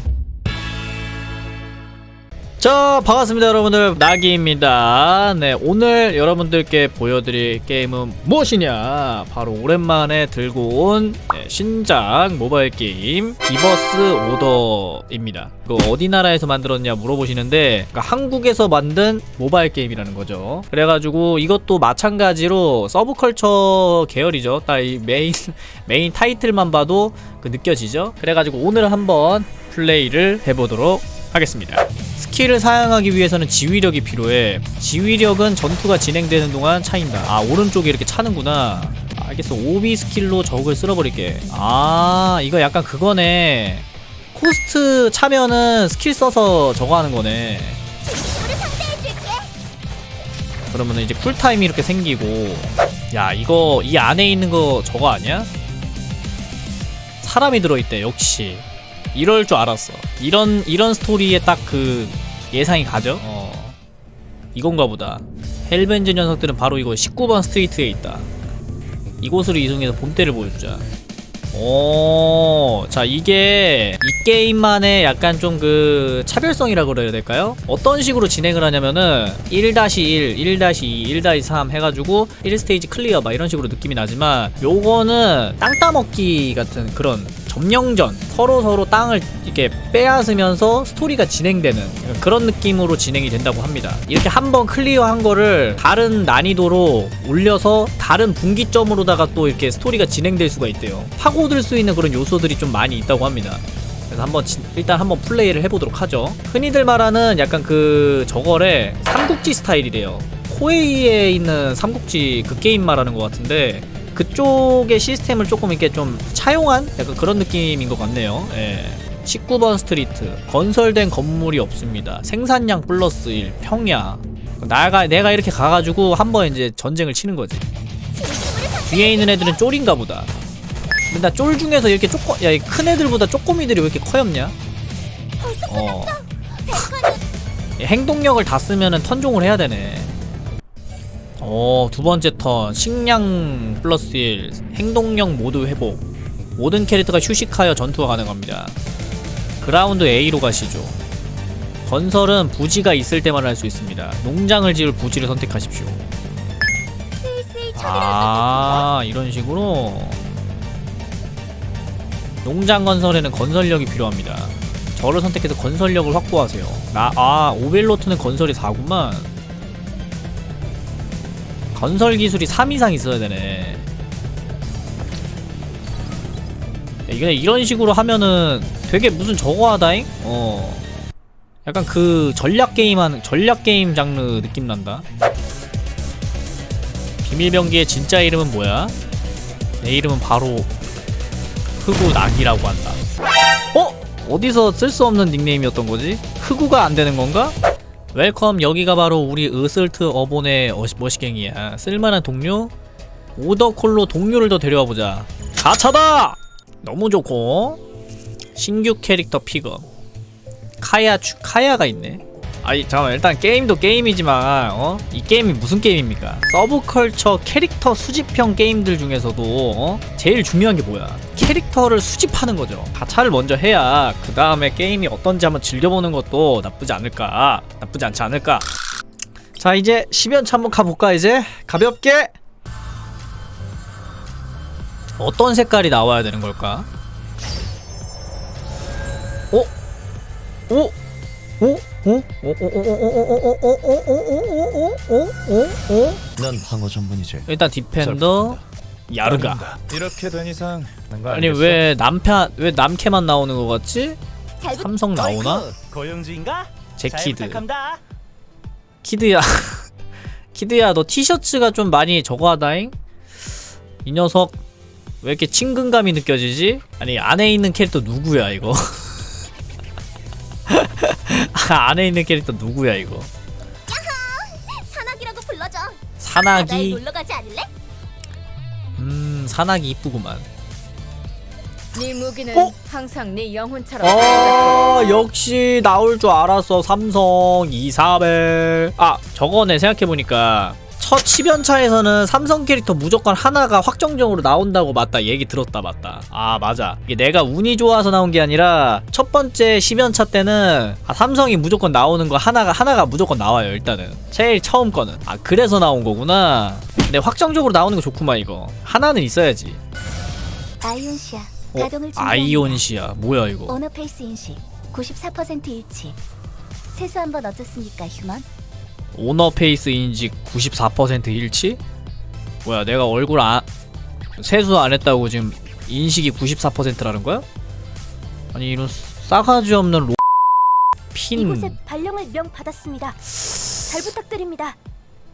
자 반갑습니다 여러분들. 나기입니다. 네 오늘 여러분들께 보여드릴 게임은 무엇이냐? 바로 오랜만에 들고 온 네, 신작 모바일 게임 디버스 오더입니다. 이거 어디 나라에서 만들었냐 물어보시는데 그러니까 한국에서 만든 모바일 게임이라는 거죠. 그래가지고 이것도 마찬가지로 서브컬처 계열이죠. 딱 이 메인 메인 타이틀만 봐도 그 느껴지죠? 그래가지고 오늘 한번 플레이를 해보도록 하겠습니다 스킬을 사용하기 위해서는 지휘력이 필요해. 지휘력은 전투가 진행되는 동안 차인다. 아, 오른쪽에 이렇게 차는구나. 알겠어. 오비 스킬로 적을 쓸어버릴게. 아, 이거 약간 그거네. 코스트 차면은 스킬 써서 저거 하는 거네. 그러면은 이제 쿨타임이 이렇게 생기고. 야, 이거 이 안에 있는 거 저거 아니야? 사람이 들어있대, 역시. 이럴 줄 알았어. 이런 이런 스토리에 딱 그 예상이 가죠. 어. 이건가 보다. 헬벤즈 녀석들은 바로 이거 19번 스트리트에 있다. 이곳으로 이동해서 본때를 보여주자. 오, 자 이게 이 게임만의 약간 좀 그 차별성이라 그래야 될까요? 어떤 식으로 진행을 하냐면은 1-1, 1-2, 1-3 해가지고 1스테이지 클리어 막 이런 식으로 느낌이 나지만 요거는 땅 따먹기 같은 그런 점령전 서로 서로 땅을 이렇게 빼앗으면서 스토리가 진행되는 그런 느낌으로 진행이 된다고 합니다. 이렇게 한번 클리어한 거를 다른 난이도로 올려서 다른 분기점으로다가 또 이렇게 스토리가 진행될 수가 있대요. 파고들 수 있는 그런 요소들이 좀 많이 있다고 합니다. 그래서 한번 진- 일단 한번 플레이를 해보도록 하죠. 흔히들 말하는 약간 그 저거래 삼국지 스타일이래요. 코에이에 있는 삼국지 그 게임 말하는 것 같은데 그쪽의 시스템을 조금 이렇게 좀 차용한 약간 그런 느낌인 것 같네요. 예. 19번 스트리트 건설된 건물이 없습니다. 생산량 플러스 1 평야. 나가 내가 이렇게 가가지고 한번 이제 전쟁을 치는 거지. 뒤에 있는 애들은 쫄인가 보다. 근데 나 쫄 중에서 이렇게 쪼꼬 야큰 애들보다 쪼꼬미들이 왜 이렇게 커엽냐? 어. 행동력을 다 쓰면은 턴종을 해야 되네. 어, 두 번째 턴. 식량 플러스 1 행동력 모두 회복. 모든 캐릭터가 휴식하여 전투가 가능합니다. 그라운드 A로 가시죠. 건설은 부지가 있을 때만 할 수 있습니다. 농장을 지을 부지를 선택하십시오. 아 이런 식으로. 농장 건설에는 건설력이 필요합니다. 저를 선택해서 건설력을 확보하세요. 나, 아 오벨로트는 건설이 4구만 건설 기술이 3 이상 있어야 되네. 야, 이게 이런 식으로 하면은 되게 무슨 저거 하다잉? 어. 약간 그 전략 게임 하는 전략 게임 장르 느낌 난다. 비밀병기의 진짜 이름은 뭐야? 내 이름은 바로 흑우 낙이라고 한다. 어? 어디서 쓸 수 없는 닉네임이었던 거지? 흑우가 안 되는 건가? 웰컴 여기가 바로 우리 으슬트 어본의 머시갱이야. 쓸만한 동료? 오더콜로 동료를 더 데려와 보자. 가차다! 너무 좋고. 신규 캐릭터 픽업. 카야 추, 카야가 있네 아니 잠깐만 일단 게임도 게임이지만 어? 이 게임이 무슨 게임입니까? 서브컬처 캐릭터 수집형 게임들 중에서도 어? 제일 중요한 게 뭐야? 캐릭터를 수집하는 거죠. 가차를 먼저 해야 그 다음에 게임이 어떤지 한번 즐겨보는 것도 나쁘지 않을까? 나쁘지 않지 않을까? 자 이제 10연차 한번 가볼까 이제 가볍게 어떤 색깔이 나와야 되는 걸까? 어? 오? 오? 오? 난 방어 전문이지. 일단 디펜더 야르가. 이렇게 된 이상 아니 왜 남편 왜 남캐만 나오는 거 같지? 삼성 나오나? 고영주인가? 제키드. 키드야. 키드야 너 티셔츠가 좀 많이 저거하다잉? 이 녀석 왜 이렇게 친근감이 느껴지지? 아니 안에 있는 캐릭터 누구야 이거? 안에 있는 캐릭터 누구야 이거? 산악이라고 불러줘. 바다에 사나기 놀러 가지 않을래? 음 사나기 이쁘구만. 네 무기는 어? 항상 네 영혼처럼 어 역시 나올 줄 알았어 삼성 이사벨. 아 저거네 생각해 보니까 첫 10연차에서는 삼성 캐릭터 무조건 하나가 확정적으로 나온다고 맞다 얘기 들었다 맞다. 아 맞아. 이게 내가 운이 좋아서 나온 게 아니라 첫 번째 10연차 때는 아, 삼성이 무조건 나오는 거 하나가 하나가 무조건 나와요 일단은. 제일 처음 거는. 아 그래서 나온 거구나. 근데 확정적으로 나오는 거 좋구만 이거. 하나는 있어야지. 아이온시아 어, 가동을. 아이온시아. 뭐야 이거? 오너 페이스 인식 94% 일치. 세수 한번 어떻습니까, 휴먼? 오너 페이스 인식 94% 일치? 뭐야 내가 얼굴 안 세수 안 했다고 지금 인식이 94%라는 거야? 아니 이런 싸가지 없는 로... 핀 이곳에 발령을 명 받았습니다. 잘 부탁드립니다.